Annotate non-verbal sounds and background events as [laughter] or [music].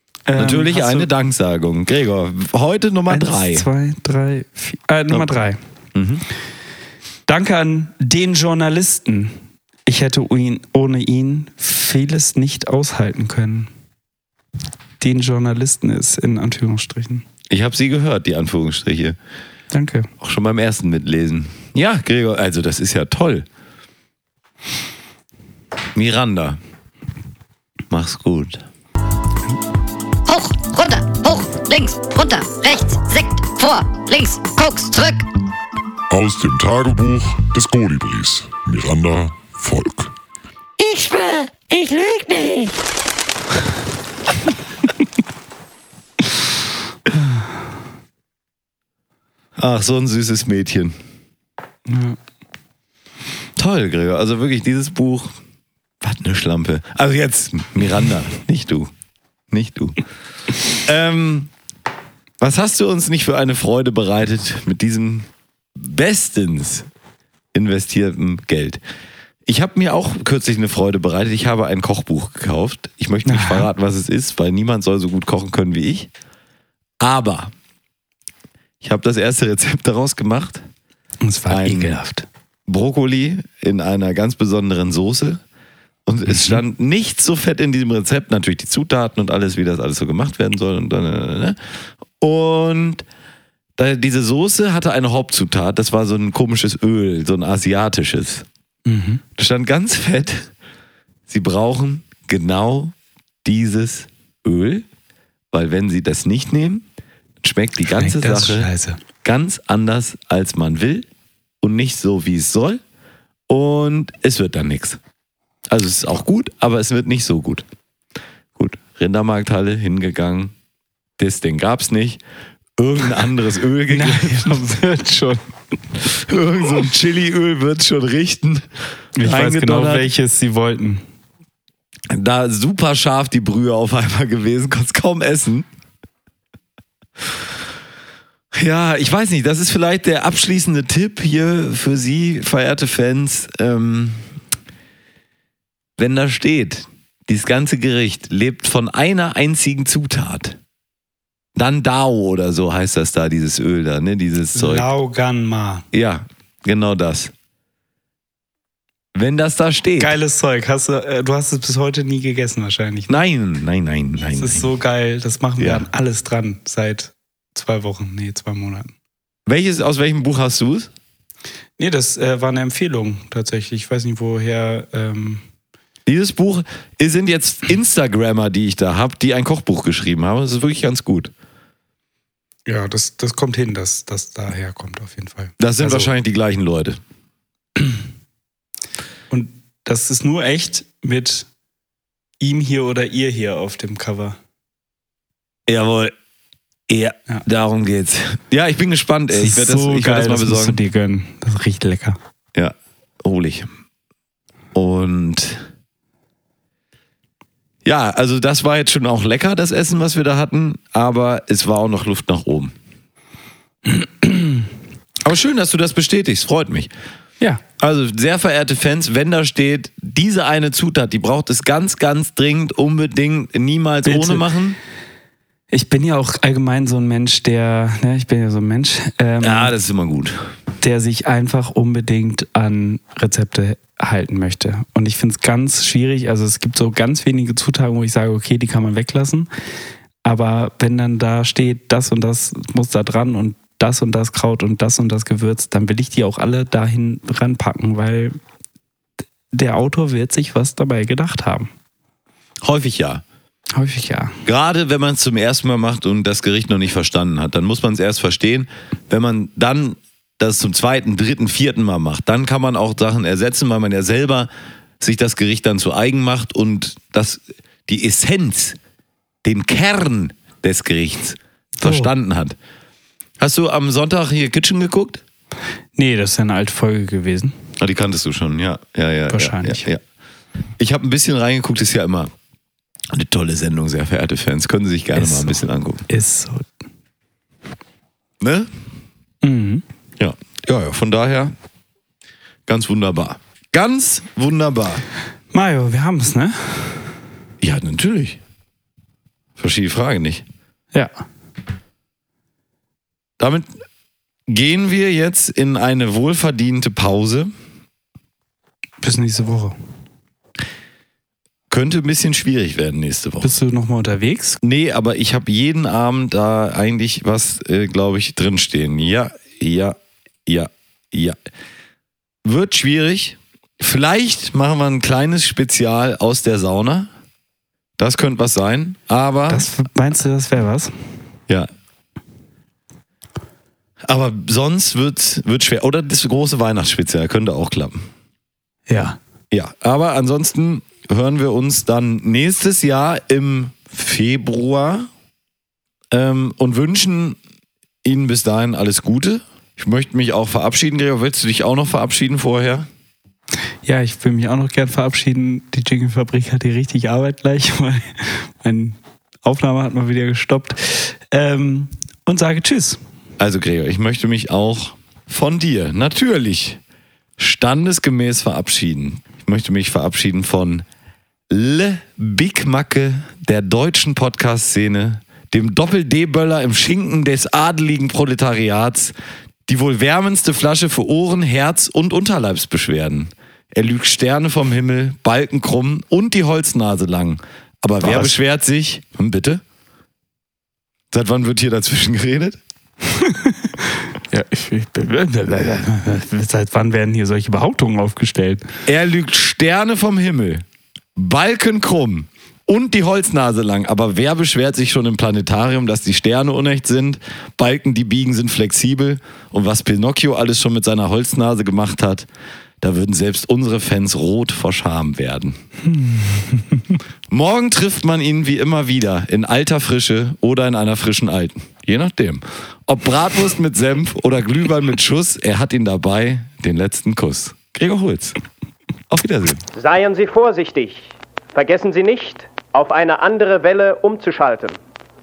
ähm, Natürlich eine Danksagung. Gregor, heute Nummer eins, drei. zwei, drei, vier. Äh, Nummer drei. Mhm. Danke an den Journalisten. Ich hätte ihn, ohne ihn vieles nicht aushalten können. Den Journalisten ist in Anführungsstrichen. Ich habe sie gehört, die Anführungsstriche. Danke. Auch schon beim ersten mitlesen. Ja, Gregor, also das ist ja toll. Miranda. Mach's gut. Hoch, runter, hoch, links, runter, rechts, Sekt, vor, links, Koks, zurück. Aus dem Tagebuch des Kolibris. Miranda Volk. Ich schwör, ich lüg nicht. Ach, so ein süßes Mädchen. Toll, Gregor. Also wirklich, dieses Buch, was eine Schlampe. Also jetzt, Miranda, nicht du. Nicht du. [laughs] ähm, was hast du uns nicht für eine Freude bereitet mit diesem bestens investierten Geld? Ich habe mir auch kürzlich eine Freude bereitet. Ich habe ein Kochbuch gekauft. Ich möchte nicht verraten, was es ist, weil niemand soll so gut kochen können wie ich. Aber ich habe das erste Rezept daraus gemacht. Es war Ein- ekelhaft. Brokkoli in einer ganz besonderen Soße. Und es stand nicht so fett in diesem Rezept, natürlich die Zutaten und alles, wie das alles so gemacht werden soll. Und, dann, äh, und diese Soße hatte eine Hauptzutat, das war so ein komisches Öl, so ein asiatisches. Mhm. Da stand ganz fett, sie brauchen genau dieses Öl, weil wenn sie das nicht nehmen, schmeckt die ganze Schmeckt das Sache Scheiße. ganz anders, als man will und nicht so, wie es soll. Und es wird dann nichts. Also es ist auch gut, aber es wird nicht so gut. Gut, Rindermarkthalle hingegangen. Das Ding gab's nicht. Irgendein anderes Öl gegriffen. wird schon. Irgend so ein Chiliöl wird schon richten. Ich weiß genau, welches sie wollten. Da super scharf die Brühe auf einmal gewesen, konntest kaum essen. Ja, ich weiß nicht, das ist vielleicht der abschließende Tipp hier für Sie, verehrte Fans. Ähm, wenn da steht, dieses ganze Gericht lebt von einer einzigen Zutat. Dann Dao oder so heißt das da, dieses Öl da, ne? Dieses Zeug. Lauganma. Ja, genau das. Wenn das da steht. Geiles Zeug. Hast du, äh, du hast es bis heute nie gegessen wahrscheinlich. ne? Nein, nein, nein, nein. Das ist nein. so geil. Das machen wir Ja. an alles dran seit zwei Wochen. Nee, zwei Monaten. Welches, aus welchem Buch hast du es? Nee, das äh, war eine Empfehlung tatsächlich. Ich weiß nicht, woher. Ähm, Dieses Buch es sind jetzt Instagrammer, die ich da habe, die ein Kochbuch geschrieben haben. Das ist wirklich ganz gut. Ja, das, das kommt hin, dass das daher kommt auf jeden Fall. Das sind Also- wahrscheinlich die gleichen Leute. [clears throat] Und das ist nur echt mit ihm hier oder ihr hier auf dem Cover. Jawohl. Ja, Ja. darum geht's. Ja, ich bin gespannt, ey. Ich werde das, ich werd das mal musst du besorgen. dir gönnen. Das riecht lecker. Ja, hol ich. Und ja, also das war jetzt schon auch lecker, das Essen, was wir da hatten, aber es war auch noch Luft nach oben. Aber schön, dass du das bestätigst, freut mich. Ja. Also, sehr verehrte Fans, wenn da steht, diese eine Zutat, die braucht es ganz, ganz dringend, unbedingt, niemals Bitte. ohne machen. Ich bin ja auch allgemein so ein Mensch, der, ne, ich bin ja so ein Mensch, ähm, Ja, das ist immer gut. der sich einfach unbedingt an Rezepte halten möchte. Und ich finde es ganz schwierig. Also es gibt so ganz wenige Zutaten, wo ich sage, okay, die kann man weglassen. Aber wenn dann da steht, das und das muss da dran und das und das Kraut und das und das Gewürz, dann will ich die auch alle dahin ranpacken, weil der Autor wird sich was dabei gedacht haben. Häufig ja. Häufig ja. Gerade wenn man es zum ersten Mal macht und das Gericht noch nicht verstanden hat, dann muss man es erst verstehen. Wenn man dann das zum zweiten, dritten, vierten Mal macht, dann kann man auch Sachen ersetzen, weil man ja selber sich das Gericht dann zu eigen macht und das, die Essenz, den Kern des Gerichts verstanden hat. Hast du am Sonntag hier Kitchen geguckt? Nee, das ist ja eine alte Folge gewesen. Ah, die kanntest du schon, ja. ja, ja Wahrscheinlich. Ja, ja. Ich habe ein bisschen reingeguckt, ist ja immer eine tolle Sendung, sehr verehrte Fans. Können Sie sich gerne Ist mal ein so. bisschen angucken. Ist so. Ne? Mhm. Ja. ja, ja, von daher ganz wunderbar. Ganz wunderbar. Mario, wir haben es, ne? Ja, natürlich. Verstehe die Frage nicht. Ja. Damit gehen wir jetzt in eine wohlverdiente Pause. Bis nächste Woche. Könnte ein bisschen schwierig werden nächste Woche. Bist du nochmal unterwegs? Nee, aber ich habe jeden Abend da eigentlich was, äh, glaube ich, drinstehen. Ja, ja, ja, ja. Wird schwierig. Vielleicht machen wir ein kleines Spezial aus der Sauna. Das könnte was sein. Aber Das, meinst du, das wäre was? ja. Aber sonst wird wird schwer. Oder das große Weihnachtsspezial könnte auch klappen. Ja. Ja, aber ansonsten hören wir uns dann nächstes Jahr im Februar ähm, und wünschen Ihnen bis dahin alles Gute. Ich möchte mich auch verabschieden, Gregor. Willst du dich auch noch verabschieden vorher? Ja, ich will mich auch noch gern verabschieden. Die Jingle-Fabrik hat die richtig Arbeit gleich, [laughs] weil meine Aufnahme hat mal wieder gestoppt. Ähm, und sage Tschüss. Also, Gregor, ich möchte mich auch von dir natürlich standesgemäß verabschieden. Ich möchte mich verabschieden von Le Big Macke der deutschen Podcast-Szene, dem Doppel-D-Böller im Schinken des adeligen Proletariats, die wohl wärmendste Flasche für Ohren, Herz und Unterleibsbeschwerden. Er lügt Sterne vom Himmel, Balken krumm und die Holznase lang. Aber wer Was? beschwert sich? Hm, bitte? Seit wann wird hier dazwischen geredet? [laughs] Ja, ich, ich, [laughs] seit wann werden hier solche Behauptungen aufgestellt? Er lügt Sterne vom Himmel, Balken krumm und die Holznase lang. Aber wer beschwert sich schon im Planetarium, dass die Sterne unecht sind, Balken, die biegen, sind flexibel und was Pinocchio alles schon mit seiner Holznase gemacht hat, da würden selbst unsere Fans rot vor Scham werden. [laughs] Morgen trifft man ihn wie immer wieder in alter Frische oder in einer frischen Alten. Je nachdem. Ob Bratwurst mit Senf oder Glühwein mit Schuss, er hat ihn dabei, den letzten Kuss. Gregor Holz. Auf Wiedersehen. Seien Sie vorsichtig. Vergessen Sie nicht, auf eine andere Welle umzuschalten.